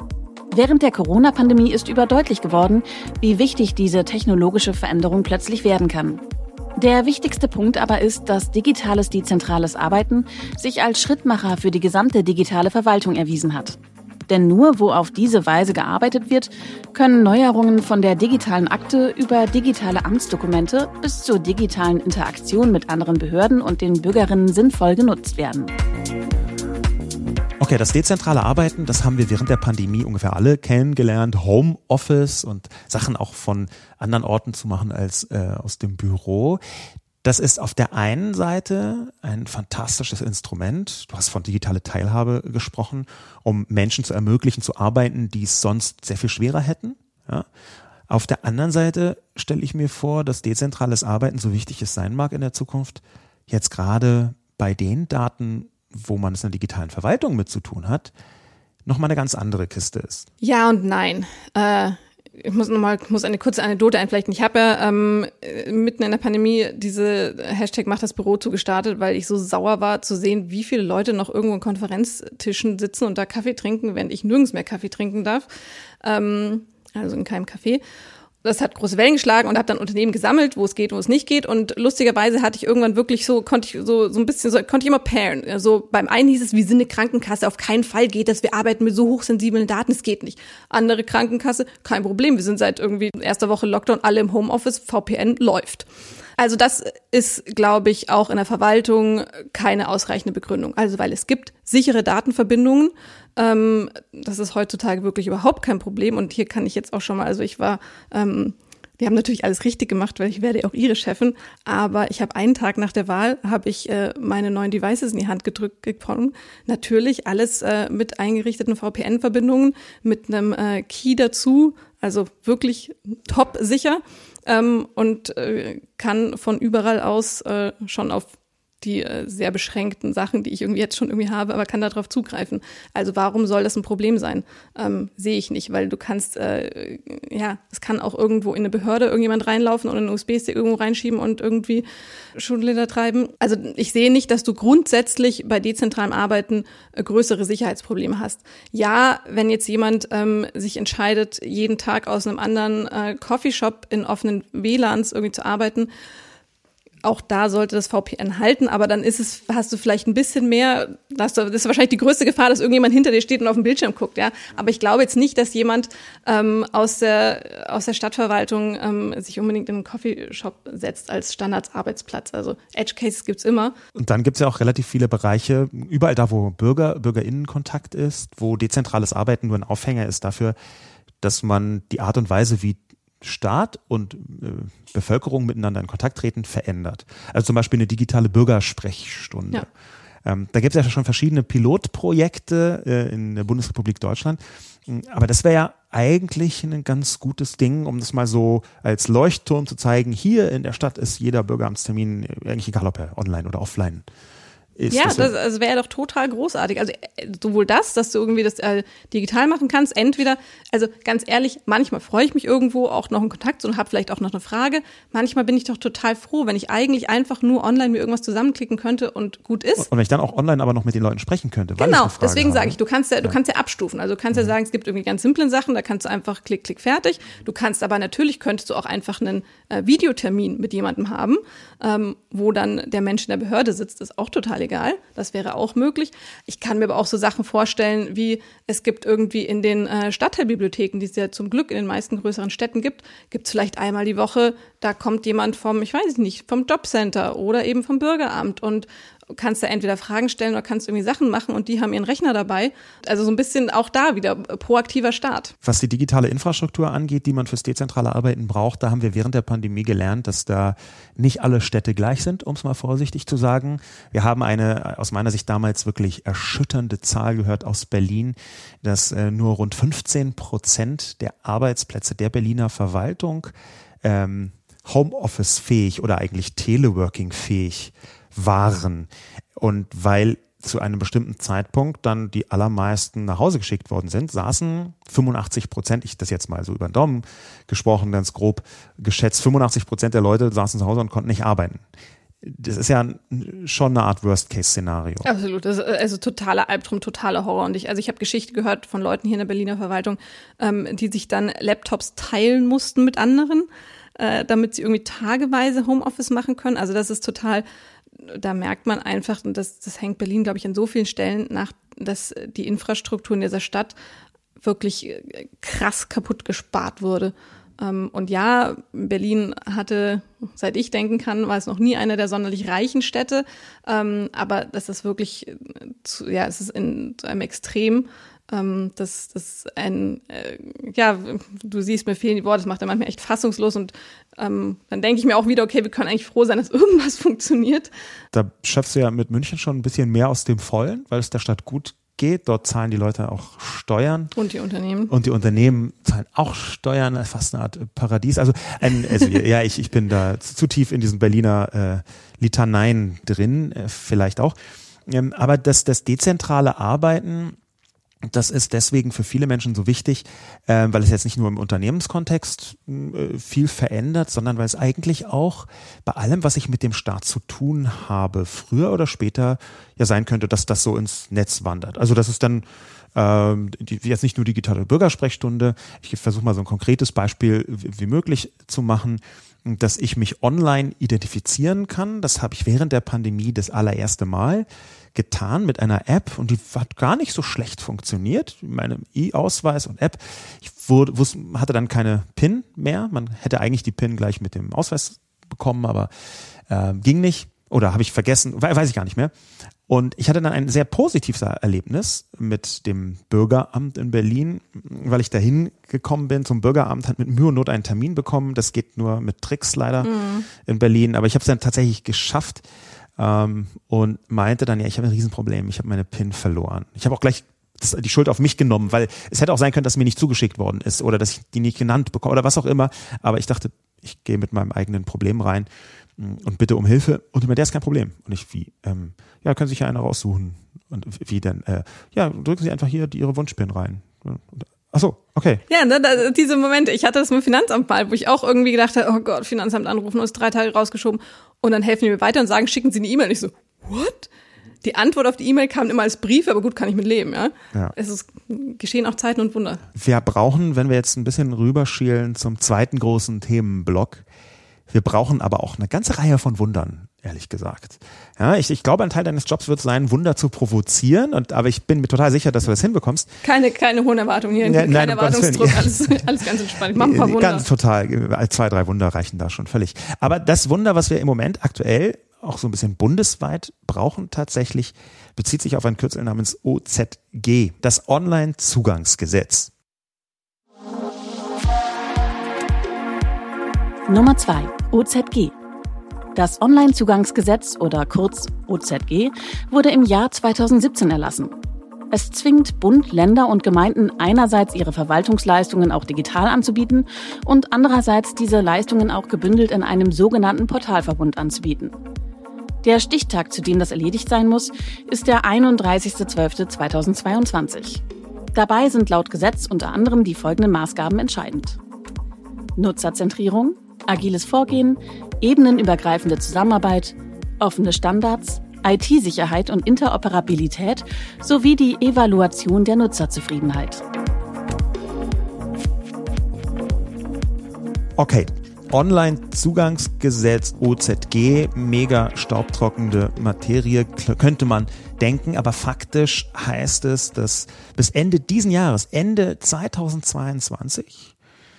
Während der Corona-Pandemie ist überdeutlich geworden, wie wichtig diese technologische Veränderung plötzlich werden kann. Der wichtigste Punkt aber ist, dass digitales dezentrales Arbeiten sich als Schrittmacher für die gesamte digitale Verwaltung erwiesen hat. Denn nur wo auf diese Weise gearbeitet wird, können Neuerungen von der digitalen Akte über digitale Amtsdokumente bis zur digitalen Interaktion mit anderen Behörden und den Bürgerinnen sinnvoll genutzt werden. Okay, das dezentrale Arbeiten, das haben wir während der Pandemie ungefähr alle kennengelernt. Homeoffice und Sachen auch von anderen Orten zu machen als äh, aus dem Büro. Das ist auf der einen Seite ein fantastisches Instrument. Du hast von digitale Teilhabe gesprochen, um Menschen zu ermöglichen, zu arbeiten, die es sonst sehr viel schwerer hätten. Ja. Auf der anderen Seite stelle ich mir vor, dass dezentrales Arbeiten, so wichtig es sein mag in der Zukunft, jetzt gerade bei den Daten, wo man es in der digitalen Verwaltung mit zu tun hat, nochmal eine ganz andere Kiste ist. Ja und nein. Äh, ich muss nochmal, muss eine kurze Anekdote einflechten. Ich habe ja ähm, mitten in der Pandemie diese Hashtag macht das Büro zugestartet, weil ich so sauer war zu sehen, wie viele Leute noch irgendwo in Konferenztischen sitzen und da Kaffee trinken, während ich nirgends mehr Kaffee trinken darf. Ähm, also in keinem Café das hat große Wellen geschlagen und habe dann Unternehmen gesammelt, wo es geht, wo es nicht geht. Und lustigerweise hatte ich irgendwann wirklich so, konnte ich so, so ein bisschen, so, konnte ich immer pairen. Also beim einen hieß es, wir sind eine Krankenkasse, auf keinen Fall geht das, wir arbeiten mit so hochsensiblen Daten, es geht nicht. Andere Krankenkasse, kein Problem, wir sind seit irgendwie erster Woche Lockdown, alle im Homeoffice, VPN läuft. Also das ist, glaube ich, auch in der Verwaltung keine ausreichende Begründung. Also weil es gibt sichere Datenverbindungen. Ähm, das ist heutzutage wirklich überhaupt kein Problem. Und hier kann ich jetzt auch schon mal, also ich war ähm, die haben natürlich alles richtig gemacht, weil ich werde auch ihre Chefin. Aber ich habe einen Tag nach der Wahl habe ich äh, meine neuen Devices in die Hand gedrückt bekommen. Natürlich alles äh, mit eingerichteten VPN-Verbindungen, mit einem äh, Key dazu, also wirklich top sicher ähm, und äh, kann von überall aus äh, schon auf die äh, sehr beschränkten Sachen, die ich irgendwie jetzt schon irgendwie habe, aber kann darauf zugreifen. Also warum soll das ein Problem sein? Ähm, Sehe ich nicht, weil du kannst, äh, ja, es kann auch irgendwo in eine Behörde irgendjemand reinlaufen und einen USB-Stick irgendwo reinschieben und irgendwie Schundlieder treiben. Also ich sehe nicht, dass du grundsätzlich bei dezentralem Arbeiten äh, größere Sicherheitsprobleme hast. Ja, wenn jetzt jemand ähm, sich entscheidet, jeden Tag aus einem anderen äh, Coffeeshop in offenen WLANs irgendwie zu arbeiten, auch da sollte das VPN halten, aber dann ist es, hast du vielleicht ein bisschen mehr, das ist wahrscheinlich die größte Gefahr, dass irgendjemand hinter dir steht und auf dem Bildschirm guckt, ja. Aber ich glaube jetzt nicht, dass jemand ähm, aus der aus der Stadtverwaltung ähm, sich unbedingt in einen Coffeeshop setzt als Standardsarbeitsplatz. Also Edge Cases gibt's immer. Und dann gibt's ja auch relativ viele Bereiche, überall da, wo Bürger, BürgerInnenkontakt ist, wo dezentrales Arbeiten nur ein Aufhänger ist dafür, dass man die Art und Weise, wie Staat und äh, Bevölkerung miteinander in Kontakt treten, verändert. Also zum Beispiel eine digitale Bürgersprechstunde. Ja. Ähm, da gibt es ja schon verschiedene Pilotprojekte äh, in der Bundesrepublik Deutschland. Aber das wäre ja eigentlich ein ganz gutes Ding, um das mal so als Leuchtturm zu zeigen. Hier in der Stadt ist jeder Bürgeramtstermin, eigentlich egal ob er online oder offline ist. Ja, das, das also wäre doch total großartig. Also äh, sowohl das, dass du irgendwie das äh, digital machen kannst, entweder, also ganz ehrlich, manchmal freue ich mich irgendwo auch noch einen Kontakt zu und habe vielleicht auch noch eine Frage. Manchmal bin ich doch total froh, wenn ich eigentlich einfach nur online mir irgendwas zusammenklicken könnte und gut ist. Und wenn ich dann auch online aber noch mit den Leuten sprechen könnte. genau, deswegen sage ich, du kannst ja, du kannst ja abstufen. Also du kannst ja mhm. sagen, es gibt irgendwie ganz simple Sachen, da kannst du einfach klick, klick, fertig. Du kannst aber natürlich könntest du auch einfach einen äh, Videotermin mit jemandem haben, ähm, wo dann der Mensch in der Behörde sitzt, ist auch total egal. Das wäre auch möglich. Ich kann mir aber auch so Sachen vorstellen, wie es gibt irgendwie in den äh, Stadtteilbibliotheken, die es ja zum Glück in den meisten größeren Städten gibt, gibt es vielleicht einmal die Woche, da kommt jemand vom, ich weiß nicht, vom Jobcenter oder eben vom Bürgeramt und kannst da entweder Fragen stellen oder kannst irgendwie Sachen machen und die haben ihren Rechner dabei. Also so ein bisschen auch da wieder proaktiver Start. Was die digitale Infrastruktur angeht, die man fürs dezentrale Arbeiten braucht, da haben wir während der Pandemie gelernt, dass da nicht alle Städte gleich sind, um es mal vorsichtig zu sagen. Wir haben eine aus meiner Sicht damals wirklich erschütternde Zahl gehört aus Berlin, dass äh, nur rund 15 Prozent der Arbeitsplätze der Berliner Verwaltung ähm, Homeoffice-fähig oder eigentlich Teleworking-fähig waren. Und weil zu einem bestimmten Zeitpunkt dann die allermeisten nach Hause geschickt worden sind, saßen 85 Prozent, ich das jetzt mal so über den Daumen gesprochen, ganz grob geschätzt, 85 Prozent der Leute saßen zu Hause und konnten nicht arbeiten. Das ist ja schon eine Art Worst-Case-Szenario. Absolut, also totaler Albtraum, totaler Horror. Und ich, also ich habe Geschichte gehört von Leuten hier in der Berliner Verwaltung, ähm, die sich dann Laptops teilen mussten mit anderen, äh, damit sie irgendwie tageweise Homeoffice machen können. Also das ist total da merkt man einfach, und das, das hängt Berlin, glaube ich, an so vielen Stellen nach, dass die Infrastruktur in dieser Stadt wirklich äh, krass kaputt gespart wurde. Ähm, und ja, Berlin hatte, seit ich denken kann, war es noch nie eine der sonderlich reichen Städte. Ähm, aber das ist wirklich, äh, ja, es ist in einem Extrem Ähm, das, das ein, äh, ja, du siehst, mir fehlen die Worte, das macht dann manchmal echt fassungslos und ähm, dann denke ich mir auch wieder, okay, wir können eigentlich froh sein, dass irgendwas funktioniert. Da schaffst du ja mit München schon ein bisschen mehr aus dem Vollen, weil es der Stadt gut geht. Dort zahlen die Leute auch Steuern. Und die Unternehmen. Und die Unternehmen zahlen auch Steuern, fast eine Art Paradies. Also, ein, also ja, ich, ich bin da zu tief in diesen Berliner äh, Litaneien drin, äh, vielleicht auch. Ähm, aber das, das dezentrale Arbeiten das ist deswegen für viele Menschen so wichtig, äh, weil es jetzt nicht nur im Unternehmenskontext äh, viel verändert, sondern weil es eigentlich auch bei allem, was ich mit dem Staat zu tun habe, früher oder später ja sein könnte, dass das so ins Netz wandert. Also das ist dann ähm, die, jetzt nicht nur digitale Bürgersprechstunde. Ich versuche mal so ein konkretes Beispiel wie möglich zu machen dass ich mich online identifizieren kann. Das habe ich während der Pandemie das allererste Mal getan mit einer App und die hat gar nicht so schlecht funktioniert. Meine E-Ausweis und App. Ich wurde, wusste, hatte dann keine PIN mehr. Man hätte eigentlich die PIN gleich mit dem Ausweis bekommen, aber äh, ging nicht. Oder habe ich vergessen, weiß ich gar nicht mehr. Und ich hatte dann ein sehr positives Erlebnis mit dem Bürgeramt in Berlin, weil ich dahin gekommen bin zum Bürgeramt, hat mit Mühe und Not einen Termin bekommen. Das geht nur mit Tricks leider mhm. in Berlin, aber ich habe es dann tatsächlich geschafft ähm, und meinte dann, ja, ich habe ein Riesenproblem, ich habe meine PIN verloren. Ich habe auch gleich die Schuld auf mich genommen, weil es hätte auch sein können, dass mir nicht zugeschickt worden ist oder dass ich die nicht genannt bekomme oder was auch immer. Aber ich dachte, ich gehe mit meinem eigenen Problem rein mm, und bitte um Hilfe. Und mit der ist kein Problem. Und ich, wie, ähm, ja, können Sie sich ja eine raussuchen. Und wie denn? Äh, ja, drücken Sie einfach hier Ihre Wunschpin rein. Und, Ach so, okay. Ja, ne, da, diese Momente. Ich hatte das mit dem Finanzamt mal, wo ich auch irgendwie gedacht habe, oh Gott, Finanzamt anrufen und ist drei Tage rausgeschoben. Und dann helfen die mir weiter und sagen, schicken Sie eine E-Mail. Und ich so, what? Die Antwort auf die E-Mail kam immer als Brief, aber gut, kann ich mit leben, ja. ja. Es ist, geschehen auch Zeiten und Wunder. Wir brauchen, wenn wir jetzt ein bisschen rüberschielen zum zweiten großen Themenblock, wir brauchen aber auch eine ganze Reihe von Wundern, ehrlich gesagt. Ja, ich, ich glaube, ein Teil deines Jobs wird sein, Wunder zu provozieren, und, aber ich bin mir total sicher, dass du das hinbekommst. Keine, keine hohen Erwartungen hier, ja, kein Erwartungsdruck, alles, alles ganz entspannt. Ich mach ein paar Wunder. Ganz total, zwei, drei Wunder reichen da schon völlig. Aber das Wunder, was wir im Moment aktuell auch so ein bisschen bundesweit brauchen tatsächlich, bezieht sich auf ein Kürzel namens OZG, das Online-Zugangsgesetz. Nummer 2. OZG. Das Online-Zugangsgesetz oder kurz OZG wurde im Jahr 2017 erlassen. Es zwingt Bund, Länder und Gemeinden einerseits ihre Verwaltungsleistungen auch digital anzubieten und andererseits diese Leistungen auch gebündelt in einem sogenannten Portalverbund anzubieten. Der Stichtag, zu dem das erledigt sein muss, ist der 31.12.2022. Dabei sind laut Gesetz unter anderem die folgenden Maßgaben entscheidend. Nutzerzentrierung, agiles Vorgehen, ebenenübergreifende Zusammenarbeit, offene Standards, IT-Sicherheit und Interoperabilität sowie die Evaluation der Nutzerzufriedenheit. Okay, Online-Zugangsgesetz OZG, mega staubtrockende Materie, könnte man denken, aber faktisch heißt es, dass bis Ende diesen Jahres, Ende 2022,